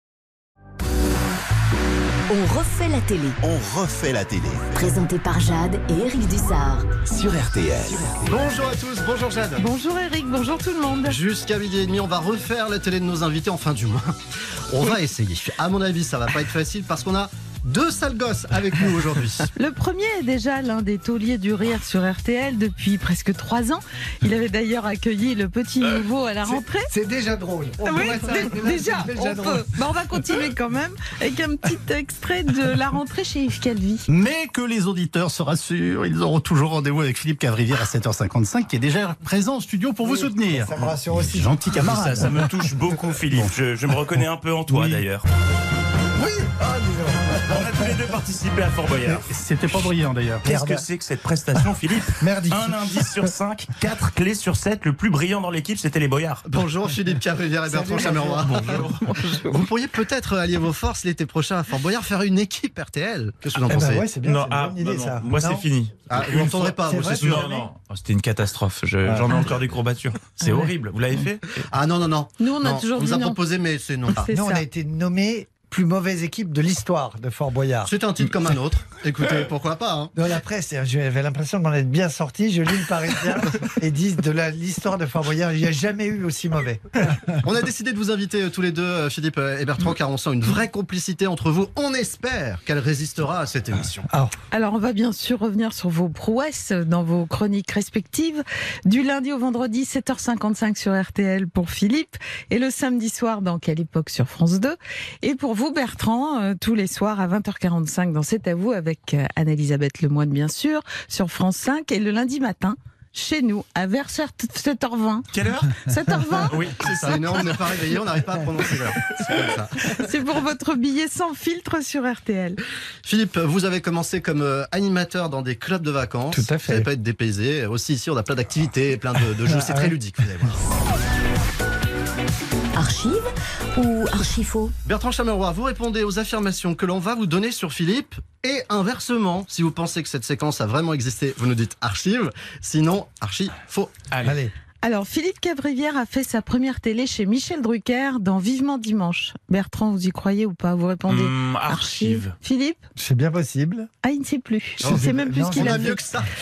On refait la télé. On refait la télé Présenté par Jade et Eric Dussard. sur RTL. Bonjour à tous, bonjour Jeanne. Bonjour Eric, bonjour tout le monde. Jusqu'à midi et demi, on va refaire la télé de nos invités, enfin du moins. On va essayer. À mon avis, ça va pas être facile parce qu'on a deux sales gosses avec nous aujourd'hui. Le premier est déjà l'un des tauliers du rire sur RTL depuis presque trois ans. Il avait d'ailleurs accueilli le petit nouveau à la rentrée. Euh, C'est déjà drôle. On Oui, pourrait s'arrêter dé- là, déjà, c'est on peut. Bah, on va continuer quand même avec un petit extrait de la rentrée chez Yves Calvi. Mais que les auditeurs se rassurent, ils auront toujours rendez-vous avec Philippe Cavrivière à 7h55 qui est déjà présent en studio pour vous soutenir. Ça me rassure aussi. Gentil Ça, camarade. ça me touche beaucoup, Philippe. Je, je me reconnais un peu en toi, Oui. d'ailleurs. Oui Ah, dis On a tous les deux participé à Fort Boyard. C'était pas brillant d'ailleurs. Qu'est-ce que c'est que cette prestation, Philippe donc. Merdique. Un indice sur cinq, quatre clés sur sept. Le plus brillant dans l'équipe, c'était les Boyards. Bonjour Philippe Cavrivière et Bertrand Salut, Chamerois. Bonjour. Vous pourriez peut-être allier vos forces l'été prochain à Fort Boyard, faire une équipe RTL. Qu'est-ce que vous en Eh ben pensez ouais, c'est bien. c'est une bonne idée, non, ça. moi c'est Non fini. Ah, Vous n'entendrez pas, c'est vous, vrai, c'est tu sûr. Non, non, Oh, c'était une catastrophe. Je- J'en ai encore des courbatures. C'est horrible. Vous l'avez fait Ah non, non, non. Nous, on a Non, toujours vous dit a non. proposé, mais c'est non. C'est Nous, on ça. a été nommé plus mauvaise équipe de l'histoire de Fort Boyard. C'est un titre comme un autre. Écoutez, pourquoi pas hein. Dans la presse, j'avais l'impression de m'en être bien sorti. Je lis le Parisien et disent de la- l'histoire de Fort Boyard, il n'y a jamais eu aussi mauvais. On a décidé de vous inviter euh, tous les deux, euh, Philippe euh, et Bertrand, car on sent une vraie complicité entre vous. On espère qu'elle résistera à cette émission. Alors, on va bien sûr revenir sur vos prouesses dans vos chroniques respectives. Du lundi au vendredi, 7h55 sur RTL pour Philippe. Et le samedi soir, dans Quelle époque sur France 2. Et pour vous, Bertrand, euh, tous les soirs à 20h45 dans C'est à vous avec euh, Anne-Elisabeth Lemoine, bien sûr, sur France 5. Et le lundi matin, chez nous, à vers 7h20. Quelle heure 7h20 Oui, c'est C'est énorme, on n'est pas réveillé, on n'arrive pas à prononcer l'heure. C'est comme ça. C'est pour votre billet sans filtre sur RTL. Philippe, vous avez commencé comme euh, animateur dans des clubs de vacances. Tout à fait. Vous n'allez pas être dépaysé. Aussi, ici, on a plein d'activités, plein de, de jeux. C'est Ah très ouais. ludique, vous allez voir. Archive ou archifaux Bertrand Chameroy, vous répondez aux affirmations que l'on va vous donner sur Philippe et inversement. Si vous pensez que cette séquence a vraiment existé, vous nous dites archive. Sinon, archi faux. Allez. Allez, Alors, Philippe Cavrivière a fait sa première télé chez Michel Drucker dans Vivement Dimanche. Bertrand, vous y croyez ou pas Vous répondez Hum, archive. Philippe c'est bien possible. Ah, il ne sait plus. Non, il ne sait c'est- même plus non, ce on qu'il a a fait. mieux que ça.